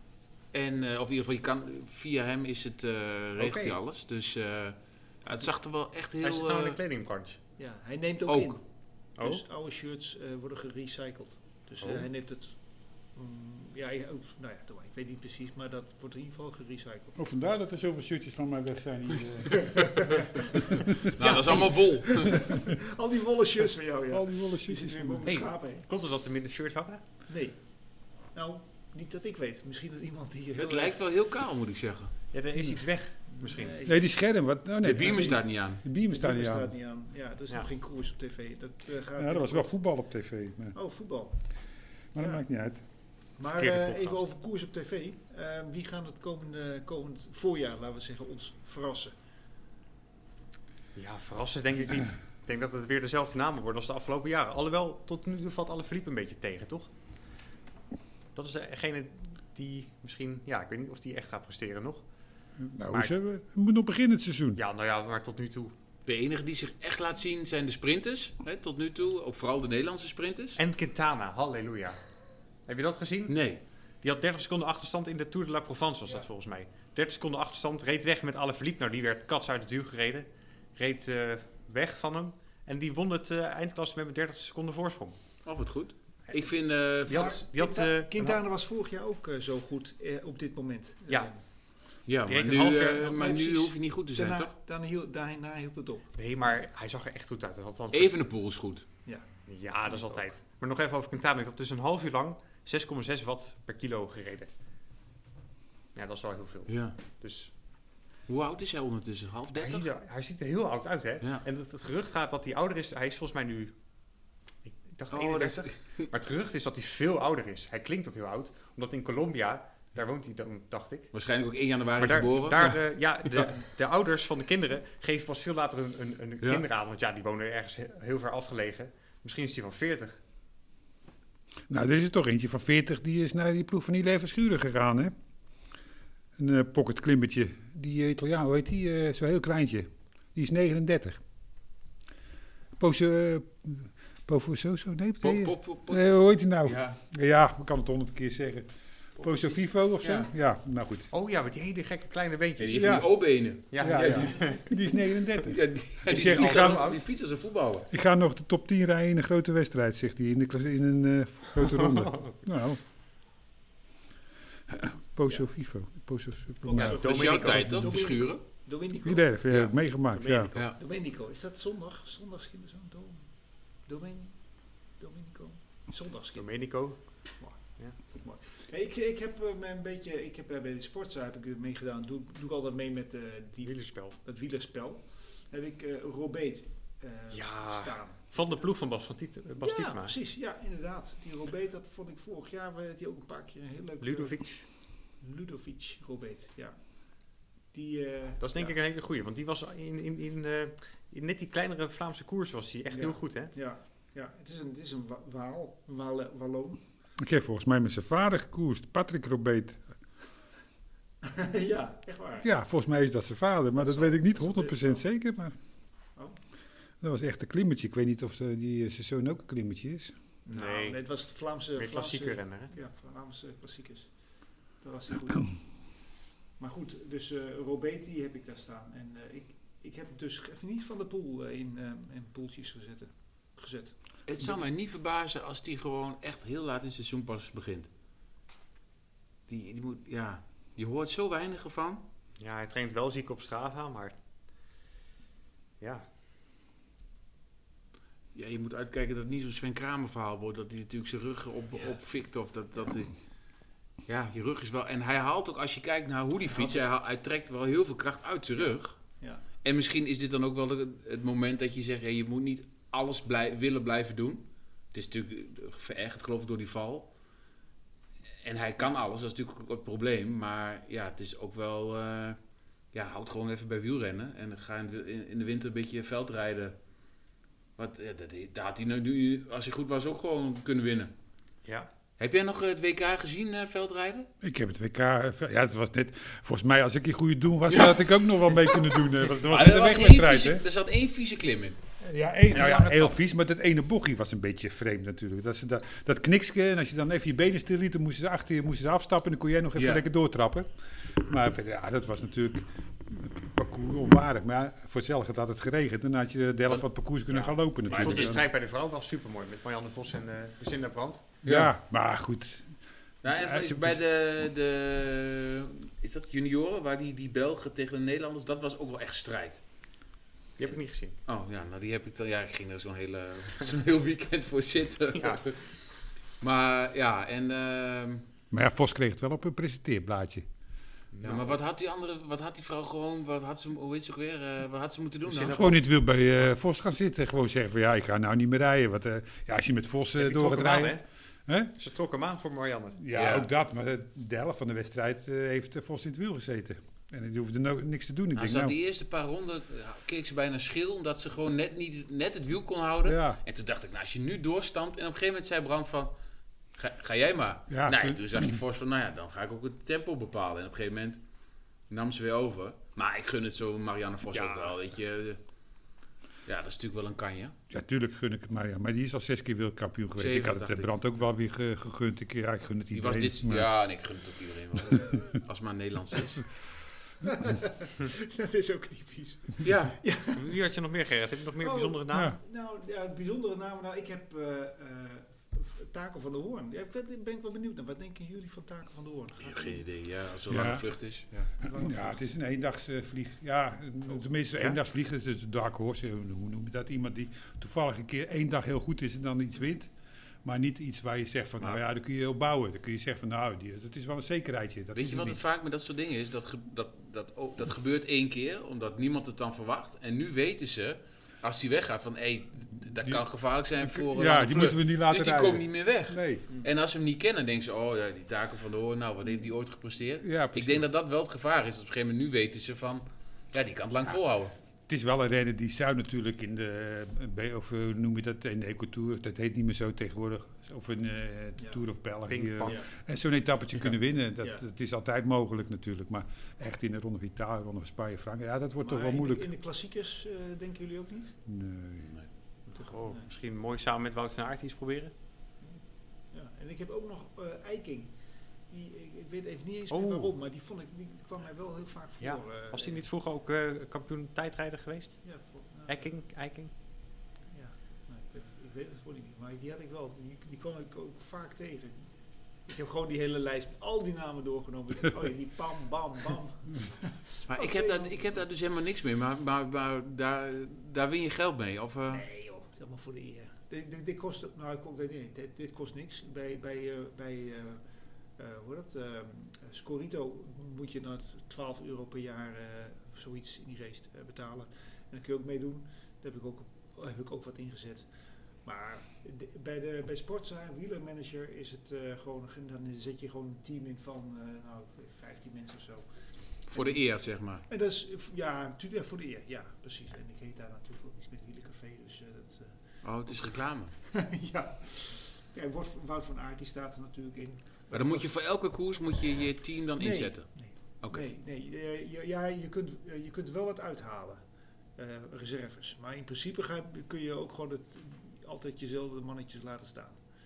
En, eh, of in ieder geval, je kan, via hem is het, eh regelt Oké. hij alles. Dus eh, ja, het zag er wel echt hij zit heel... nou in de eh, kledingbranche. Ja, hij neemt ook, Ook. in. Oh, Dus oude shirts eh, worden gerecycled. Dus eh, Oh. hij neemt het... mm, ja, hij- oh, nou ja, doe maar. ik weet niet precies, maar dat wordt in ieder geval gerecycled. Oh, vandaar dat er zoveel shirtjes van mij weg zijn. Hier, eh. nou, dat is allemaal vol. Al die wollen shirts van jou, ja. Al die wollen Die shirtjes zitten weer van mij. boven Hey. schapen heen. klopt het dat er minder shirts hadden? Nee. Nou, niet dat ik weet. Misschien dat iemand die... heel het erg- lijkt wel heel kaal, moet ik zeggen. Ja, er Hmm. is iets weg, misschien. Nee, Nee, die scherm. Wat? Nou, nee, de beamer staat niet aan. De beamer de staat beamer niet staat aan. niet aan. Ja, er is Ja. nog geen koers op tv. Dat eh, gaat... Ja, dat was wel voetbal op tv. Maar, Oh, voetbal. maar dat Ja. maakt niet uit. Maar Verkeerde eh, podcast. even over koers op tv. Eh, wie gaan het komende, komend voorjaar, laten we zeggen, ons verrassen? Ja, verrassen denk ik niet. Ik denk dat het weer dezelfde namen worden als de afgelopen jaren. Alhoewel, tot nu toe valt alle verliep een beetje tegen, toch? Dat is eh, degene die misschien... Ja, ik weet niet of die echt gaat presteren nog. Nou, Maar- ze hebben, we moeten nog beginnen het seizoen. Ja, nou ja, maar tot nu toe. De enige die zich echt laat zien zijn de sprinters. Hè, tot nu toe. Ook vooral de Nederlandse sprinters. En Quintana, halleluja. Heb je dat gezien? Nee. Die had 30 seconden achterstand in de Tour de la Provence, was dat Ja. volgens mij. 30 seconden achterstand, reed weg met alle verliep. Nou, die werd kats uit het duw gereden. Reed eh, weg van hem. En die won het eh eindklassement met 30 seconden voorsprong. Oh, wat goed. Ik vind... eh, Die had... Die had Quinta- eh, Quintana was vorig jaar ook eh, zo goed eh, op dit moment. Ja, Eh, ja, Die maar heeft nu, een half jaar- eh, maar Nee, nu precies. hoef je niet goed te zijn, daarna, toch? daarna, hield, daarna hield het op. Nee, maar hij zag er echt goed uit. Hij Had dan Evenepoel is goed. Ja, dat is altijd. Maar nog even over Quintana. Ik heb dus een half uur lang 6,6 watt per kilo gereden. Ja, dat is wel heel veel. Ja. Dus Hoe oud is hij ondertussen? Half hij ziet, dertig? er, hij ziet er heel oud uit, hè? Ja. En het, het gerucht gaat dat hij ouder is. Hij is volgens mij nu... Ik, ik dacht Oh, 31. Maar het gerucht is dat hij veel ouder is. Hij klinkt ook heel oud. Omdat in Colombia, daar woont hij dan, dacht ik. Waarschijnlijk ook 1 januari Maar daar, geboren. daar Ja. eh, ja, de, de ouders van de kinderen geven pas veel later een, een, een Ja. kinderavond. Want ja, die wonen ergens he- heel ver afgelegen. Misschien is hij van 40. Nou, er is er toch eentje van 40 die is naar die ploeg van die Verschuren gegaan, hè? Een eh, pocketklimmetje. Die eh, Italiaan, hoe heet die? Eh, Zo'n heel kleintje. Die is 39. Pose, eh, Pofososo? Nee, Pop, nee, pop, pop, pop. nee, hoe heet hij nou? Ja. Ja, ik kan het honderd keer zeggen. Poso Vivo of zo? Ja. Ja. nou goed. Oh ja, met die hele gekke kleine Ja, beentjes. die Ja, heeft van die O-benen. ja, Ja, ja, ja. Die is 39. Ja, die, die, zegt, fietst ik ga- als- die fietst als een voetballer. Ik ga nog de top 10 rijden in een grote wedstrijd, zegt hij. In, de, klas- in een eh, grote ronde. nou. Poso Vivo. Poso Ja, nou, dat is jouw Domenico. tijd, toch? Domenico. Verschuren. Domenico. Die derde heb ik meegemaakt, ja. Domenico. Domenico. Is dat zondag? Zondagskinderzoon? Dom. Domen. Domenico. Zondagskind. Domenico. Ja, ik, ik heb eh, me een beetje, ik heb eh, bij de sportzaal heb ik eh, meegedaan. Doe, doe ik altijd mee met eh, die, Wielerspel. het wielerspel. Heb ik eh Robeet eh, Ja. staan. Van de ploeg van Bas, van Tiet, eh, Bas ja, Tietema. precies. Ja, inderdaad. Die Robeet, dat vond ik vorig jaar, werd die ook een paar keer een heel leuk. eh, Ludovic. Ludovic Robeet, ja. Die, eh, Dat is denk ja, ik een hele goeie, want die was in, in, in, eh, in net die kleinere Vlaamse koers was hij echt Ja. heel goed, hè? Ja, ja het is een, het is een wa- waal, waal, walloon. Ik heb volgens mij met zijn vader gekoerst. Patrick Robeet. ja, echt waar. Ja, volgens mij is dat zijn vader. Maar dat weet ik niet 100% zeker. Maar Oh. dat was echt een klimmetje. Ik weet niet of eh, die eh, zijn zoon ook een klimmetje is. Nou, Nee. het was de Vlaamse... Meer Vlaamse- klassieke renner, hè? Ja, Vlaamse klassiekers. Dat was hij goed. maar goed, dus eh Robert, die heb ik daar staan. En eh, ik, ik heb dus even niet van de pool eh, in, ehm, in poeltjes gezet. gezet. Het zou mij niet verbazen als die gewoon echt heel laat in het seizoen pas begint. Die, die moet, ja, je hoort zo weinig ervan. Ja, hij traint wel ziek op Strava, maar... Ja, Ja, je moet uitkijken dat het niet zo'n Sven Kramer verhaal wordt. Dat hij natuurlijk zijn rug op, opfikt of dat... dat die- ja, je rug is wel... En hij haalt ook, als je kijkt naar hoe die fiets, hij, haalt- hij trekt wel heel veel kracht uit zijn rug. Ja. En misschien is dit dan ook wel het, het moment dat je zegt... hé, je moet niet alles blij, willen blijven doen. Het is natuurlijk eh, verergerd, geloof ik, door die val. En hij kan alles, dat is natuurlijk ook het probleem. Maar ja, het is ook wel... eh, ja, houd gewoon even bij wielrennen. En ga in de, in- in de winter een beetje veldrijden. Wat, eh, dat, daar had hij nou nu, als hij goed was, ook gewoon kunnen winnen. ja. Heb jij nog eh, het WK gezien, eh, veldrijden? Ik heb het WK. eh, Ja, het was net. Volgens mij, als ik in goede doen was, had ik ook nog wel mee kunnen doen. eh, Want het was Ah, net er, een was één wegwedstrijd, vieze, hè? er zat één vieze klim in. Ja, één, nou ja, lange heel trap. vies. Maar dat ene bochtje was een beetje vreemd natuurlijk. Dat, ze dat, dat kniksken. En als je dan even je benen stil liet, dan moesten ze achter je moesten ze afstappen. En dan kon jij nog even Ja. lekker doortrappen. Maar verder, ja, dat was natuurlijk het parcours onwaardig. Maar ja, voor hetzelfde had het geregend. En dan had je de helft van het parcours kunnen Ja. gaan lopen Maar ik vond natuurlijk. die strijd bij de vrouw wel supermooi, met Marianne Vos en eh Lucinda Brandt. ja, maar goed. Ja, en Ja, ze- bij de, de, is dat junioren, waar die, die Belgen tegen de Nederlanders, dat was ook wel echt strijd. Die heb ik niet gezien. Oh ja, nou die heb ik dan, ja, ik ging er zo'n hele, zo'n heel weekend voor zitten. Ja. Maar ja, en, ehm, Maar ja, Vos kreeg het wel op een presenteerblaadje. ja, maar wat had die andere, wat had die vrouw gewoon, wat had ze, hoe heet ze ook weer, eh, wat had ze moeten doen Dus dan? in Gewoon niet wil bij eh, Vos gaan zitten. Gewoon zeggen van ja, ik ga nou niet meer rijden. Want eh, ja, als je met Vos eh, Die door trok gaat hem aan, rijden. hè? Hè? Ze trok hem aan voor Marianne. Ja, Ja. ook dat. Maar de de helft van de wedstrijd eh, heeft eh, Vos in het wiel gezeten. En die hoefde no- niks te doen. Ik Nou, denk ze had nou, die eerste paar ronden, ja, keek ze bijna schil, omdat ze gewoon net, niet, net het wiel kon houden. ja. En toen dacht ik, nou, als je nu doorstampt... En op een gegeven moment zei Brand van, ga, ga jij maar. Ja, nou, toen- en toen zag je Vos van, nou ja, dan ga ik ook het tempo bepalen. En op een gegeven moment nam ze weer over. Maar ik gun het zo Marianne Vos Ja. ook wel, weet je. Ja, dat is natuurlijk wel een kanje. ja, tuurlijk gun ik het maar. Ja. Maar die is al zes keer wereldkampioen geweest. Zeven, ik had het dacht eh, Brand ook wel weer ge- gegund. Ik, ja, ik gun het Die iedereen. was dit... maar- Ja, en ik gun het ook iedereen wel. als het maar Nederlands is. dat is ook typisch. Ja. Wie had je nog meer, Gerrit? Heb je nog meer Oh, bijzondere namen? ja. Nou, ja, bijzondere namen. Nou, ik heb eh eh, Taco van der Hoorn. Ja, ik ben, ben ik wel benieuwd naar. Wat denken jullie van Taco van der Hoorn? Gaat die- Geen idee, ja. Als het Ja. een lange vlucht is. Ja. Ja, het is een eendags eh, vlieg. Ja, eh, tenminste, een eendags vlieg. Het is een dark horse. eh, Hoe noem je dat? Iemand die toevallig een keer één dag heel goed is en dan iets wint. Maar niet iets waar je zegt van, nou ja, daar kun je op bouwen. Dan kun je zeggen van, nou, die, dat is wel een zekerheidje. Dat Weet is je het wat het niet. vaak met dat soort dingen is? Dat, ge- dat, dat, ook- dat gebeurt één keer, omdat niemand het dan verwacht. En nu weten ze, als die weggaat, van hé, dat Die- kan gevaarlijk zijn voor een Ja, lange die vlucht. moeten we niet laten Dus die rijden. Hm. komen niet meer weg. Nee, En als ze hem niet kennen, denken ze, oh ja, die taken van de hoorn, nou, wat heeft die ooit gepresteerd? ja, precies. Ik denk dat dat wel het gevaar is. Op een gegeven moment nu weten ze van, ja, die kan het lang volhouden. Het is wel een reden die zou natuurlijk in de, eh, B- of eh, hoe noem je dat, in de Ecotour, dat heet niet meer zo tegenwoordig, of in eh, de Ja. Tour of België. Pingpong. Ja. En zo'n etappetje kunnen winnen, dat, Ja. dat is altijd mogelijk natuurlijk. Maar echt in de Ronde van Italië, Ronde van Spanje, Frankrijk, ja dat wordt Maar toch wel in de- moeilijk. In de klassiekers eh, denken jullie ook niet? Nee. Nee. te gaan, Oh, nee. misschien mooi samen met Wout van Aert iets proberen. Ja, en ik heb ook nog eh, Eiking. Die, ik, ik weet even niet eens Oh. meer waarom, maar die, vond ik, die kwam mij wel heel vaak voor. Ja, eh, Was hij niet vroeger ook eh, kampioen tijdrijder geweest? Ja, voor, nou, Eiking? Eiking? Ja, nou, ik, weet, ik weet het gewoon niet meer. Maar die had ik wel, die, die kwam ik ook vaak tegen. Ik heb gewoon die hele lijst met al die namen doorgenomen. Ik dacht, oh ja, die bam, bam, bam. Maar Oh, ik, heb daar, zeker. ik heb daar dus helemaal niks mee. Maar, maar, maar daar, daar win je geld mee. Of, eh, Nee joh, zeg maar voor de eer. Dit, dit, dit kost, nou ik kom er niet in. dit, dit kost niks. Bij, bij, eh, bij eh, eh, hoe heet dat, eh, Scorito moet je dat 12 euro per jaar eh, of zoiets in die race eh, betalen. En dan kun je ook meedoen. Daar heb ik ook, heb ik ook wat ingezet. Maar de- bij, de, bij Sportza, wielermanager, is het eh, gewoon, een- dan zet je gewoon een team in van eh, nou, 15 mensen of zo. voor de eer, zeg maar. En dat is, eh, v- ja, natuurlijk ja, voor de eer, ja, precies. En ik heet daar natuurlijk ook iets met wielercafé, dus eh, dat... eh, Oh, het is reclame. ja. ja Wout- Wout van Aert die staat er natuurlijk in. Maar dan moet je voor elke koers moet je, je team dan Nee. inzetten. Nee. Oké. Nee, nee eh, je, ja, je kunt, eh, je kunt wel wat uithalen. eh, reserves. Maar in principe ga, kun je ook gewoon het, altijd jezelf de mannetjes laten staan.